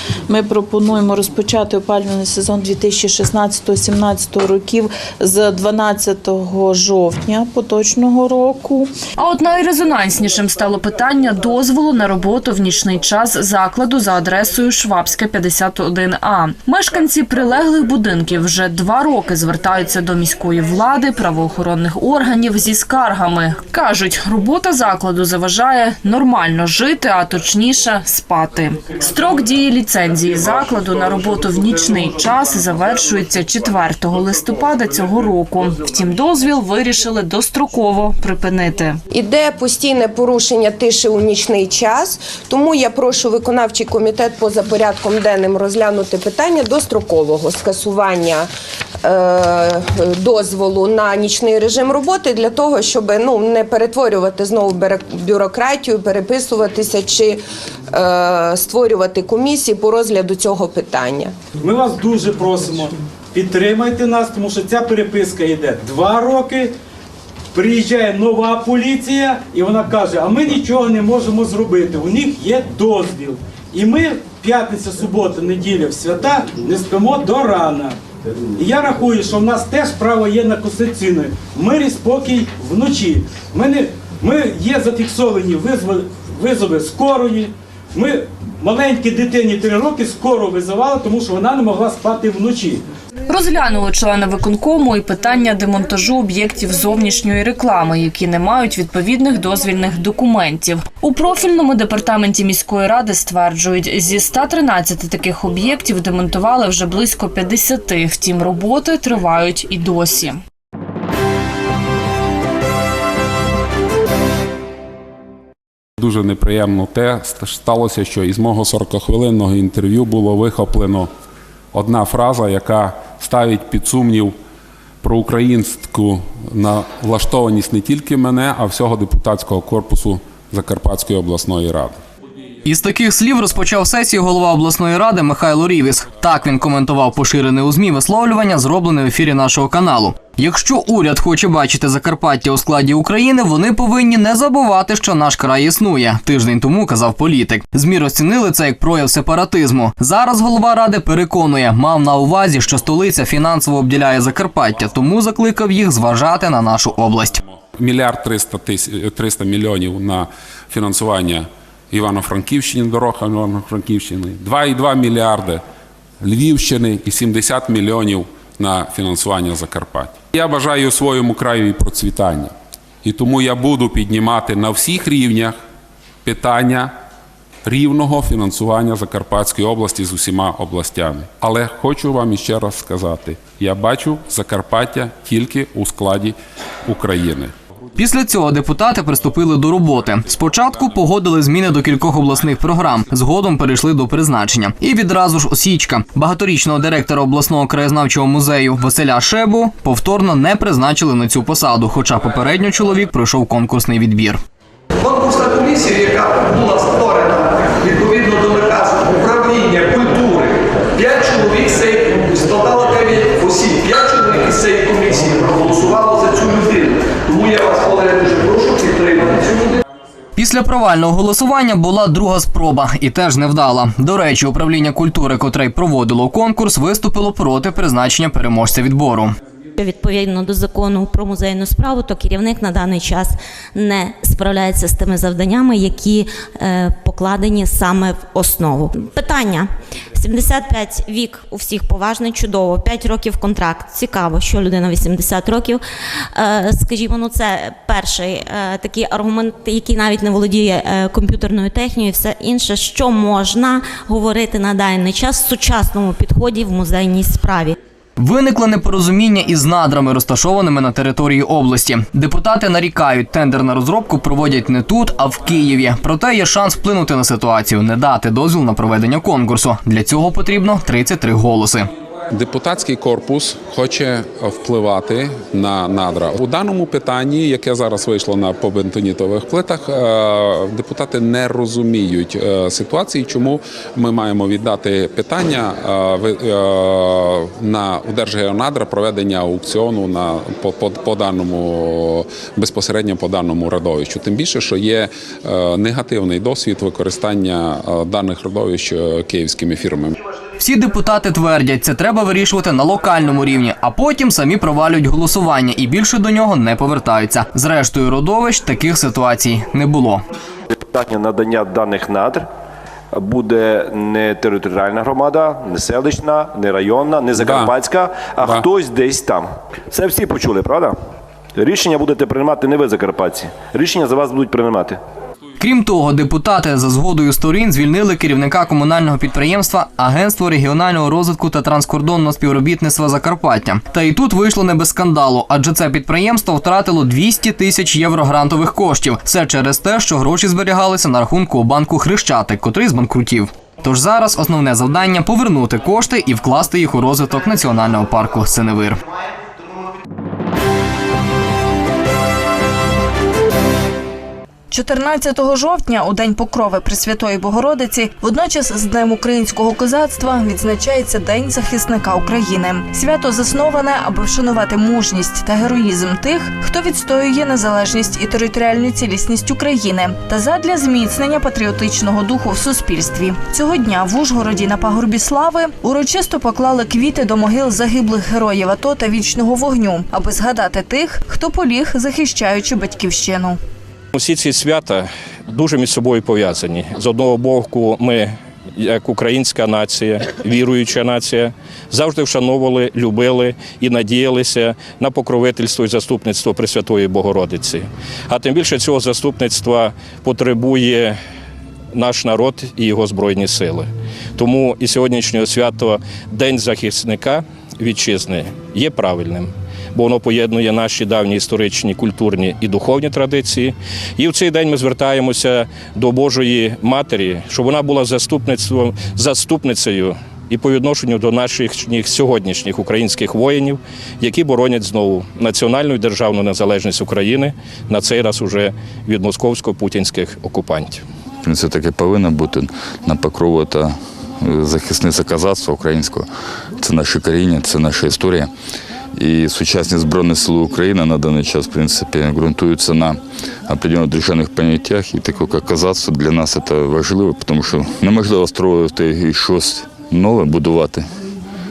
ми пропонуємо розпочати опалювальний сезон 2016-2017 років з 12 жовтня поточного року. А от найрезонанснішим стало питання дозволу на роботу в нічний час закладу за адресою Швабська 51А. Мешканці прилеглих будинків вже два роки звертаються до міської влади, правоохоронних органів зі скаргами. кажуть, робота закладу заважає нормально жити, а точніше спати. Строк дії ліцензії закладу на роботу в нічний час завершується 4 листопада цього року. Втім, дозвіл вирішили достроково припинити. Іде постійне порушення тиші у нічний час, тому я прошу виконавчий комітет поза порядком денним розглянути питання дострокового скасування дозволу на нічний режим роботи для того, щоб ну не перетворювати знову бюрократію, переписуватися чи е, створювати комісії по розгляду цього питання. Ми вас дуже просимо, підтримайте нас, тому що ця переписка йде два роки. Приїжджає нова поліція, і вона каже: а ми нічого не можемо зробити. У них є дозвіл. І ми п'ятниця, субота, неділя, в свята не спимо до рана. І я рахую, що в нас теж право є на конституційне мир і спокій вночі. Ми, не, ми є зафіксовані визови, визови скорої. Ми маленькій дитині 3 роки скоро визивали, тому що вона не могла спати вночі. Розглянули члени виконкому і питання демонтажу об'єктів зовнішньої реклами, які не мають відповідних дозвільних документів. У профільному департаменті міської ради стверджують, зі 113 таких об'єктів демонтували вже близько 50, Втім, роботи тривають і досі. Дуже неприємно те сталося, що із мого 40-хвилинного інтерв'ю було вихоплено одна фраза, яка ставить під сумнів про українську налаштованість не тільки мене, а всього депутатського корпусу Закарпатської обласної ради. Із таких слів розпочав сесію голова обласної ради Михайло Рівіс. Так він коментував поширене у змі висловлювання, зроблене в ефірі нашого каналу. Якщо уряд хоче бачити Закарпаття у складі України, вони повинні не забувати, що наш край існує. Тиждень тому казав політик. Змі розцінили це як прояв сепаратизму. Зараз голова ради переконує, мав на увазі, що столиця фінансово обділяє Закарпаття, тому закликав їх зважати на нашу область. Мільярд 300, тис... 300 мільйонів на фінансування Івано-Франківщини, дорог Івано-Франківщини, 2,2 мільярди Львівщини і 70 мільйонів на фінансування Закарпаття. Я бажаю своєму краю і процвітання. І тому я буду піднімати на всіх рівнях питання рівного фінансування Закарпатської області з усіма областями. Але хочу вам іще раз сказати: я бачу Закарпаття тільки у складі України. Після цього депутати приступили до роботи. Спочатку погодили зміни до кількох обласних програм, згодом перейшли до призначення. І відразу ж осічка багаторічного директора обласного краєзнавчого музею Василя Шебу повторно не призначили на цю посаду, хоча попередньо чоловік пройшов конкурсний відбір. Конкурсна комісія, яка була створена відповідно до наказу управління культури, п'ять чоловік Після провального голосування була друга спроба і теж невдала. До речі, управління культури, котре проводило конкурс, виступило проти призначення переможця відбору. Відповідно до закону про музейну справу, то керівник на даний час не справляється з тими завданнями, які е, покладені саме в основу. Питання: 75 вік у всіх поважний, чудово, 5 років контракт. Цікаво, що людина 80 років. Е, скажімо, ну це перший е, такий аргумент, який навіть не володіє комп'ютерною технікою, і все інше, що можна говорити на даний час в сучасному підході в музейній справі. Виникло непорозуміння із надрами, розташованими на території області. Депутати нарікають, тендер на розробку проводять не тут, а в Києві. Проте є шанс вплинути на ситуацію, не дати дозвіл на проведення конкурсу. Для цього потрібно 33 голоси. Депутатський корпус хоче впливати на надра у даному питанні, яке зараз вийшло на побентонітових плитах. е, Депутати не розуміють е, ситуації, чому ми маємо віддати питання е, на удержгеонадра проведення аукціону на по, по, по даному безпосередньо по даному родовищу. Тим більше, що є негативний досвід використання даних родовищ київськими фірмами. Всі депутати твердять, це треба вирішувати на локальному рівні, а потім самі провалюють голосування і більше до нього не повертаються. Зрештою, родовищ таких ситуацій не було. Питання надання даних надр буде не територіальна громада, не селищна, не районна, не закарпатська, а хтось десь там. Це всі почули, правда? Рішення будете приймати не ви закарпатці. Рішення за вас будуть приймати. Крім того, депутати за згодою сторін звільнили керівника комунального підприємства Агентство регіонального розвитку та транскордонного співробітництва Закарпаття. Та і тут вийшло не без скандалу, адже це підприємство втратило 200 тисяч євро грантових коштів. Все через те, що гроші зберігалися на рахунку у банку Хрещатик, котрий збанкрутів. Тож зараз основне завдання повернути кошти і вкласти їх у розвиток національного парку Синевир. 14 жовтня, у день покрови Пресвятої Богородиці, водночас з Днем українського козацтва відзначається День захисника України. Свято засноване, аби вшанувати мужність та героїзм тих, хто відстоює незалежність і територіальну цілісність України, та задля зміцнення патріотичного духу в суспільстві. Цього дня в Ужгороді на пагорбі слави урочисто поклали квіти до могил загиблих героїв АТО та вічного вогню, аби згадати тих, хто поліг, захищаючи батьківщину. Усі ці свята дуже між собою пов'язані. З одного боку, ми, як українська нація, віруюча нація, завжди вшановували, любили і надіялися на покровительство і заступництво Пресвятої Богородиці. А тим більше цього заступництва потребує наш народ і його збройні сили. Тому і сьогоднішнє свято День захисника вітчизни є правильним. Бо воно поєднує наші давні історичні, культурні і духовні традиції. І в цей день ми звертаємося до Божої Матері, щоб вона була заступництвом, заступницею і по відношенню до наших сьогоднішніх українських воїнів, які боронять знову національну і державну незалежність України на цей раз уже від московсько-путінських окупантів. Це таке повинно бути на покрову та е, захисниця козацтва українського. Це наше коріння, це наша історія. І сучасні Збройні Сили України на даний час в принципі ґрунтуються на определених державних поняттях. І таке як казацтво для нас це важливо, тому що неможливо строїти і щось нове будувати,